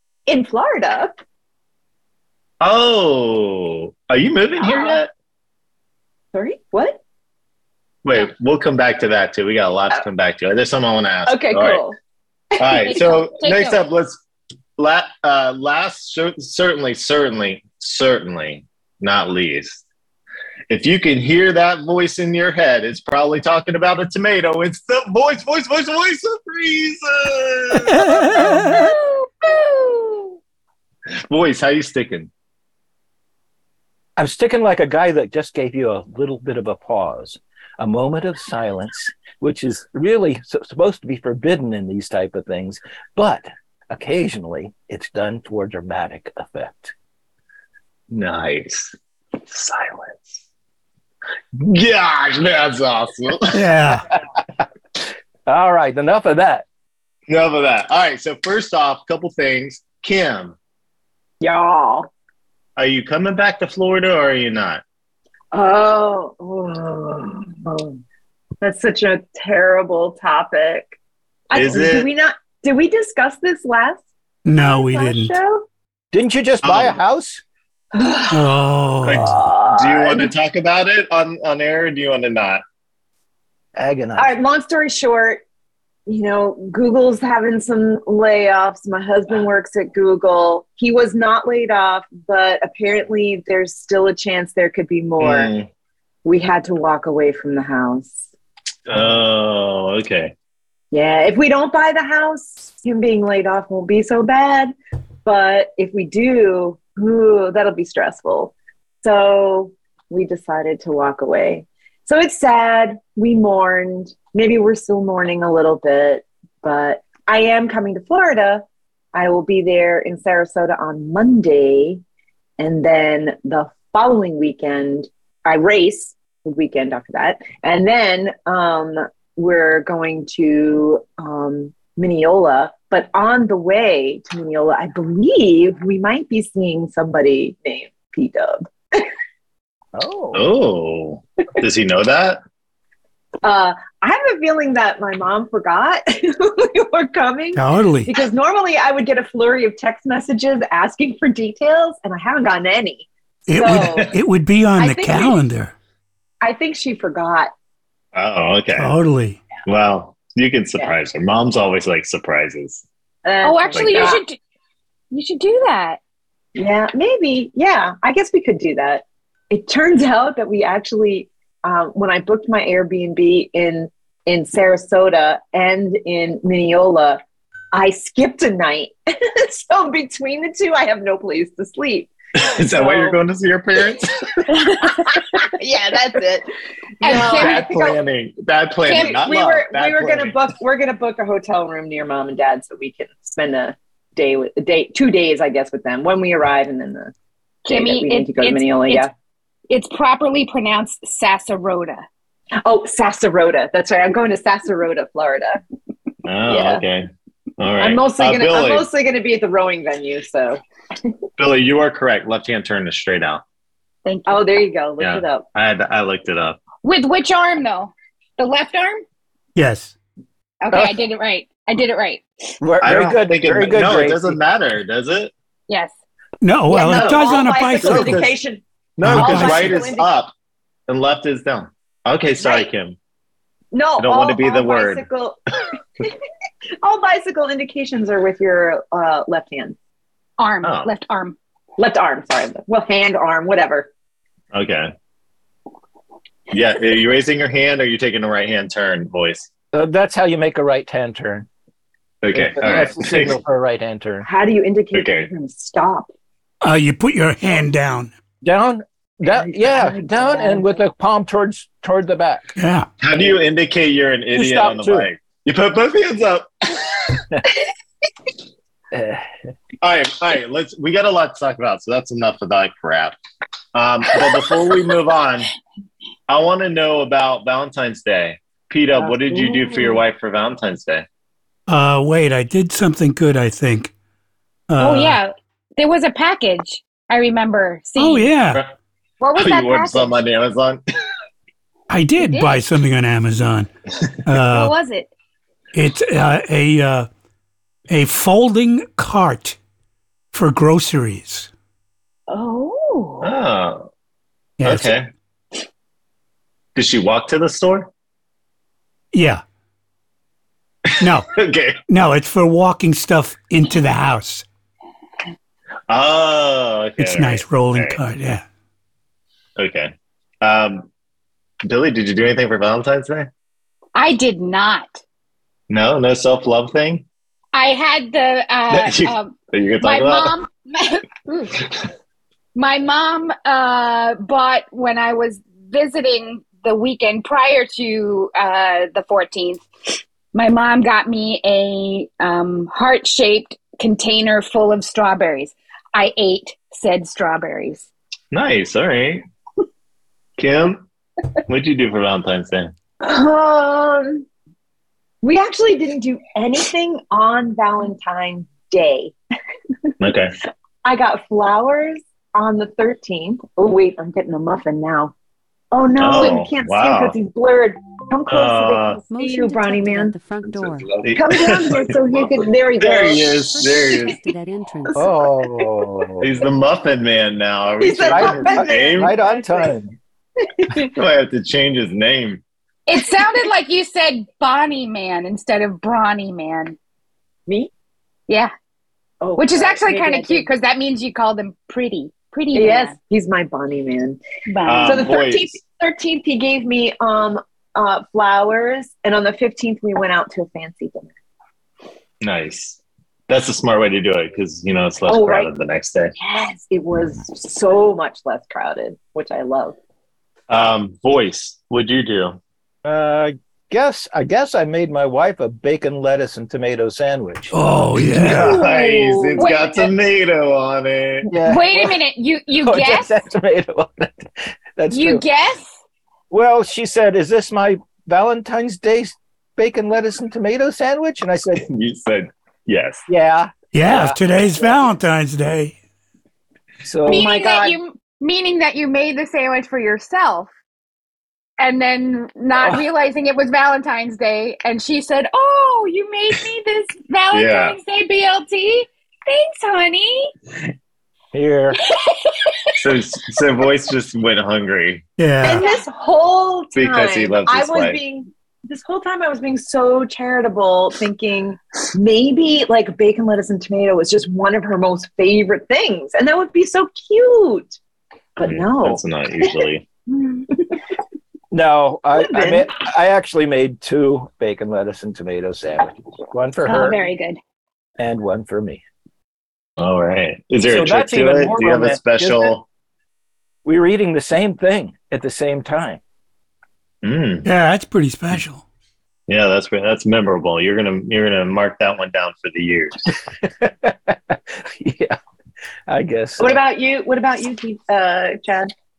in Florida. Oh, are you moving here Uh-huh. yet? Sorry, what? Wait, we'll come back to that too. We got a lot to come back to. There's something I want to ask. Uh, Okay, All right. cool. All right. So Take next note. up, let's la- uh, last cer- certainly, certainly, certainly not least. If you can hear that voice in your head, it's probably talking about a tomato. It's the voice, voice, voice, voice of reason. voice, how you sticking? I'm sticking like a guy that just gave you a little bit of a pause, a moment of silence, which is really su- supposed to be forbidden in these type of things, but occasionally it's done for dramatic effect. Nice silence. Gosh, that's awesome. Yeah. All right, enough of that. Enough of that. All right. So first off, couple things. Kim, Y'all. are you coming back to Florida or are you not? Oh, oh, oh. that's such a terrible topic. Is Did it? we not? Did we discuss this last, No, we last didn't. show? Didn't you just buy a Oh. house? Oh, Do you want to talk about it on, on air or do you want to not? Agonize. All right, long story short, you know, Google's having some layoffs. My husband works at Google. He was not laid off, but apparently there's still a chance there could be more. Mm. We had to walk away from the house. Hmm. Oh, okay. Yeah, if we don't buy the house, him being laid off won't be so bad. But if we do, ooh, that'll be stressful. So we decided to walk away. So it's sad. We mourned. Maybe we're still mourning a little bit, but I am coming to Florida. I will be there in Sarasota on Monday. And then the following weekend, I race the weekend after that. And then um, we're going to um, Mineola. But on the way to Mineola, I believe we might be seeing somebody named P Dub. Oh, Oh, does he know that? Uh, I have a feeling that my mom forgot we were coming. Totally. Because normally I would get a flurry of text messages asking for details, and I haven't gotten any. It So- would it would be on I the think we- calendar. I think she forgot. Oh, okay. Totally. Well, you can surprise her. Mom's always like surprises. Uh, Oh, actually, you yeah. should d- you should do that. Yeah, maybe. Yeah, I guess we could do that. It turns out that we actually, um, when I booked my Airbnb in in Sarasota and in Mineola, I skipped a night. so between the two, I have no place to sleep. Is that why you're So- going to see your parents? yeah, that's it. And No, Kim- I bad think I- planning. Bad planning. Kim, not we love. were Bad we were planning. gonna book we're gonna book a hotel room near mom and dad so we can spend a day with a day two days I guess with them when we arrive and then the Kimmy, day that we need it- to go to it's- Mineola. it's- Yeah. It's properly pronounced Sassarota. Oh, Sassarota. That's right. I'm going to Sassarota, Florida. Oh, Yeah. okay. All right. I'm mostly Uh, gonna Billy, I'm mostly gonna be at the rowing venue. So Billy, you are correct. Left hand turn is straight out. Thank you. oh, there you go. Look Yeah. it up. I had I looked it up. With which arm though? The left arm? Yes. Okay, I did it right. I did it right. Ver- I very don't good. think it- Very good. No, Gracie. it doesn't matter, does it? Yes. No, well, Yeah, it no, does all on a bicycle bicycle. indicator. Indication. No, No, because I- right is Bicycle up and left is down. Okay, sorry, Right. Kim. No, I don't all, want to be all the word. bicycle- all bicycle indications are with your uh, left hand, Arm. Oh. Left arm. left arm. Sorry, well, hand, arm, whatever. Okay. Yeah, are you raising your hand or are you taking a right hand turn, voice? Uh, that's how you make a right hand turn. Okay. All right. That's the signal for a right hand turn. How do you indicate Okay. you're gonna stop? Uh, you put your hand down. Down, down, yeah, Good down, and with the palm towards toward the back. Yeah. How do you indicate you're an idiot stop on the too. mic? You put both hands up. Eh, All right, all right. Let's. We got a lot to talk about, so that's enough of that crap. Um, but before we move on, I want to know about Valentine's Day. Pete, up, what did you do for your wife for Valentine's Day? Uh, wait, I did something good, I think. Uh, oh yeah. There was a package I remember seeing. Oh, yeah. What was you that ordered package? some on Amazon. I did, did. buy something on Amazon. what Uh, was it? it's uh, a uh, a folding cart for groceries. Oh. Oh, Yes. okay. Did she walk to the store? Yeah. No, Okay. no, it's for walking stuff into the house. Oh, okay. It's all right, nice rolling all right. cart. Yeah. Okay. Um, Billy, did you do anything for Valentine's Day? I did not. No, no self love thing I had the uh, You- um, that you could talk my about. mom Ooh. my mom uh, bought when i was visiting the weekend prior to uh, the 14th my mom got me a um, heart-shaped container full of strawberries i ate said strawberries Nice. All right. Kim, what'd you do for Valentine's Day? Um, we actually didn't do anything on Valentine's Day. Okay. I got flowers on the 13th. Oh, wait, I'm getting a muffin now. Oh, no, Oh, you can't see wow. because he's blurred. Come closer. Uh, they can see you, Brownie detected Man. At the front door. Come down here so he can. There he goes. There he is. There he is. Detected at entrance. Oh, He's the Muffin Man now. Are we He's the changing his Muffin Man. name? right on time. I have to change his name. it sounded like you said bonnie man instead of brawny man Me? yeah Oh, which is sorry. actually Maybe kind I of did. cute because that means you called him pretty pretty Yes, he's my Bonnie man. man. Bonnie. Um, so the boys. 13th, 13th, he gave me um uh flowers, and on the 15th, we went out to a fancy dinner. Nice. That's a smart way to do it because you know it's less Oh, crowded right. the next day. Yes, it was so much less crowded, which I love. Um, voice. What'd you do? Uh, guess I guess I made my wife a bacon, lettuce, and tomato sandwich. Oh, yeah. Nice. It's Wait. got tomato on it. Yeah. wait a minute you you Oh, guessed yes, that tomato. That's you true. guess Well, she said, Is this my Valentine's Day bacon, lettuce, and tomato sandwich? And I said, you said yes. Yeah. Yeah, Yeah. today's Valentine's Day. Oh So Me- meaning my God. that you meaning that you made the sandwich for yourself and then not Oh. realizing it was Valentine's Day and she said, "Oh, you made me this Valentine's Day BLT? Thanks, honey." here. So, so voice just went hungry. Yeah. And this whole time, Because he loves I his was wife. being this whole time I was being so charitable, thinking maybe like bacon, lettuce, and tomato was just one of her most favorite things, and that would be so cute. But no, That's not usually. No, I, I, Women. made, I actually made two bacon, lettuce, and tomato sandwiches one for Oh, her very good. and one for me. All right. Is there So a trick that's even to it? more Do you have a romantic, special? We were eating the same thing at the same time. Mm, Yeah, that's pretty special. yeah, that's that's memorable. You're gonna you're gonna mark that one down for the years. yeah, I guess. so. what about you? What about you, Keith- uh, Chad?